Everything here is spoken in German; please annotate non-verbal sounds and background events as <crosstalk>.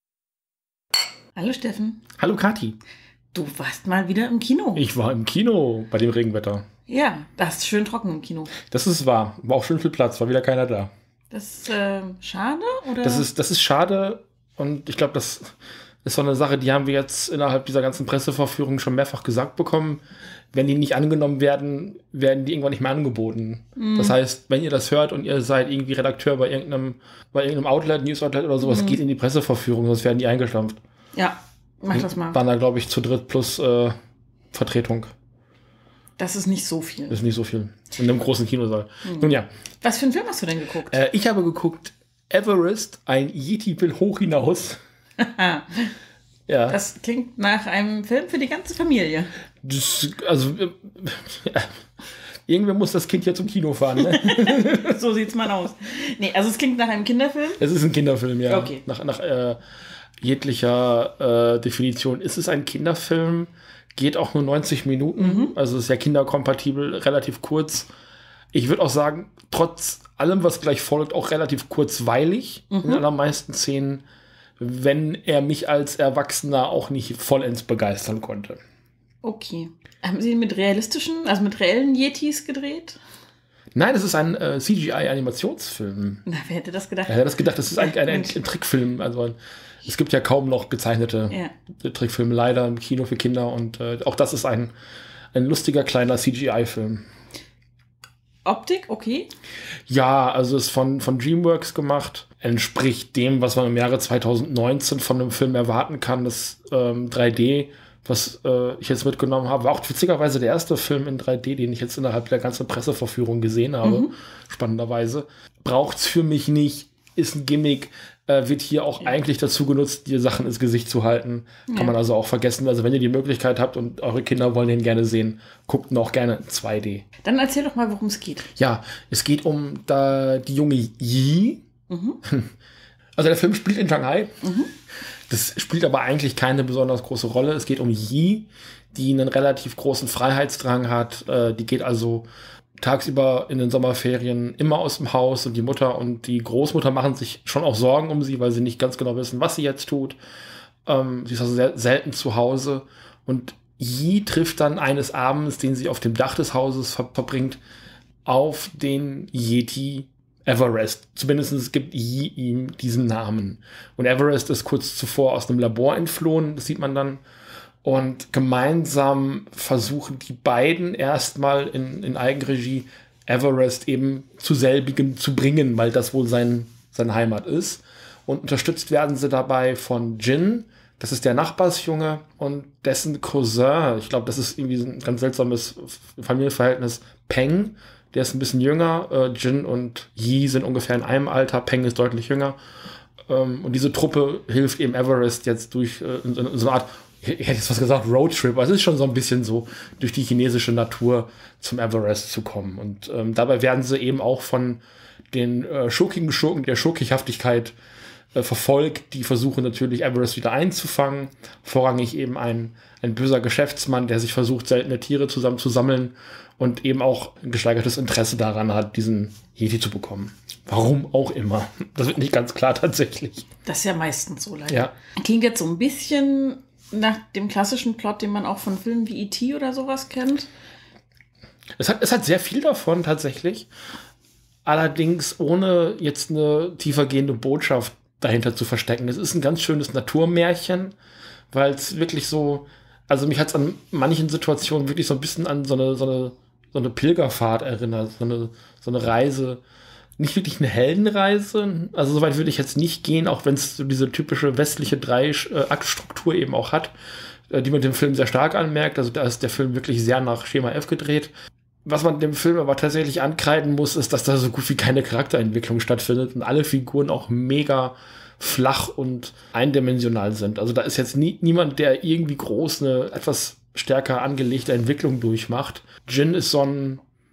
Hallo Steffen. Hallo Kati. Du warst mal wieder im Kino. Ich war im Kino bei dem Regenwetter. Ja, das ist schön trocken im Kino. Das ist wahr. War auch schön viel Platz, war wieder keiner da. Das ist äh, schade, oder? Das ist, das ist schade und ich glaube, das ist so eine Sache, die haben wir jetzt innerhalb dieser ganzen Presseverführung schon mehrfach gesagt bekommen wenn die nicht angenommen werden, werden die irgendwann nicht mehr angeboten. Mhm. Das heißt, wenn ihr das hört und ihr seid irgendwie Redakteur bei irgendeinem, bei irgendeinem Outlet, News-Outlet oder sowas, mhm. geht in die Presseverführung, sonst werden die eingestampft. Ja, mach das mal. Waren da, glaube ich, zu dritt plus äh, Vertretung. Das ist nicht so viel. Das ist nicht so viel. In einem großen Kinosaal. Mhm. Nun ja. Was für einen Film hast du denn geguckt? Äh, ich habe geguckt Everest, ein Yeti will hoch hinaus. <laughs> ja. Das klingt nach einem Film für die ganze Familie. Das, also, äh, ja. <laughs> Irgendwer muss das Kind ja zum Kino fahren. Ne? <laughs> so sieht's mal aus. Nee, also es klingt nach einem Kinderfilm? Es ist ein Kinderfilm, ja. Okay. Nach, nach äh, jeglicher äh, Definition ist es ein Kinderfilm. Geht auch nur 90 Minuten, mhm. also ist ja kinderkompatibel, relativ kurz. Ich würde auch sagen, trotz allem, was gleich folgt, auch relativ kurzweilig mhm. in allermeisten Szenen, wenn er mich als Erwachsener auch nicht vollends begeistern konnte. Okay. Haben Sie ihn mit realistischen, also mit reellen Yetis gedreht? Nein, es ist ein äh, CGI-Animationsfilm. Na, wer hätte das gedacht? Wer hätte das gedacht? Das ist eigentlich ein, ein, ein, Trickfilm. Also ein, es gibt ja kaum noch gezeichnete ja. Trickfilme, leider im Kino für Kinder. Und äh, auch das ist ein, ein lustiger kleiner CGI-Film. Optik, okay. Ja, also ist von, von DreamWorks gemacht. Entspricht dem, was man im Jahre 2019 von einem Film erwarten kann. Das ähm, 3D was äh, ich jetzt mitgenommen habe. War auch witzigerweise der erste Film in 3D, den ich jetzt innerhalb der ganzen Presseverführung gesehen habe. Mhm. Spannenderweise. Braucht es für mich nicht, ist ein Gimmick. äh, wird hier auch eigentlich dazu genutzt, dir Sachen ins Gesicht zu halten. Kann Ja. man also auch vergessen. Also wenn ihr die Möglichkeit habt und eure Kinder wollen den gerne sehen, guckt ihn auch gerne in 2D. Dann erzähl doch mal, worum es geht. Ja, es geht um da die junge Yi. <laughs> Also der Film spielt in Shanghai. Das spielt aber eigentlich keine besonders große Rolle. Es geht um Yi, die einen relativ großen Freiheitsdrang hat. Äh, die geht also tagsüber in den Sommerferien immer aus dem Haus und die Mutter und die Großmutter machen sich schon auch Sorgen um sie, weil sie nicht ganz genau wissen, was sie jetzt tut. Ähm, sie ist also sehr selten zu Hause und Yi trifft dann eines Abends, den sie auf dem Dach des Hauses ver verbringt, auf den Yeti Everest. Zumindest gibt Yi ihm diesen Namen. Und Everest ist kurz zuvor aus einem Labor entflohen, das sieht man dann. Und gemeinsam versuchen die beiden erstmal in, in Eigenregie Everest eben zu selbigen zu bringen, weil das wohl sein, seine Heimat ist. Und unterstützt werden sie dabei von Jin, das ist der Nachbarsjunge und dessen Cousin, ich glaube, das ist irgendwie ein ganz seltsames Familienverhältnis, Peng, der ist ein bisschen jünger, äh, Jin und Yi sind ungefähr in einem Alter, Peng ist deutlich jünger. Ähm, und diese Truppe hilft eben Everest jetzt durch äh, in, in so eine Art, ich hätte jetzt was gesagt, Roadtrip, also es ist schon so ein bisschen so, durch die chinesische Natur zum Everest zu kommen. Und ähm, dabei werden sie eben auch von den äh, schurkigen Schurken der Schurkighaftigkeit äh, verfolgt. Die versuchen natürlich Everest wieder einzufangen. Vorrangig eben ein, ein böser Geschäftsmann, der sich versucht, seltene Tiere zusammenzusammeln und eben auch ein gesteigertes Interesse daran hat, diesen Yeti zu bekommen. Warum auch immer. Das wird nicht ganz klar tatsächlich. Das ist ja meistens so leider. Ja. Klingt jetzt so ein bisschen nach dem klassischen Plot, den man auch von Filmen wie E.T. oder sowas kennt. Es hat, es hat sehr viel davon tatsächlich. Allerdings ohne jetzt eine tiefergehende Botschaft dahinter zu verstecken. Es ist ein ganz schönes Naturmärchen, weil es wirklich so, also mich hat es an manchen Situationen wirklich so ein bisschen an so eine, so eine, so eine Pilgerfahrt erinnert, so eine, so eine Reise. Nicht wirklich eine Heldenreise, also soweit würde ich jetzt nicht gehen, auch wenn es so diese typische westliche Drei-Aktstruktur eben auch hat, äh, die man dem Film sehr stark anmerkt. Also da ist der Film wirklich sehr nach Schema F gedreht. Was man dem Film aber tatsächlich ankreiden muss, ist, dass da so gut wie keine Charakterentwicklung stattfindet und alle Figuren auch mega flach und eindimensional sind. Also da ist jetzt nie, niemand, der irgendwie groß eine etwas stärker angelegte Entwicklung durchmacht. Jin ist so ein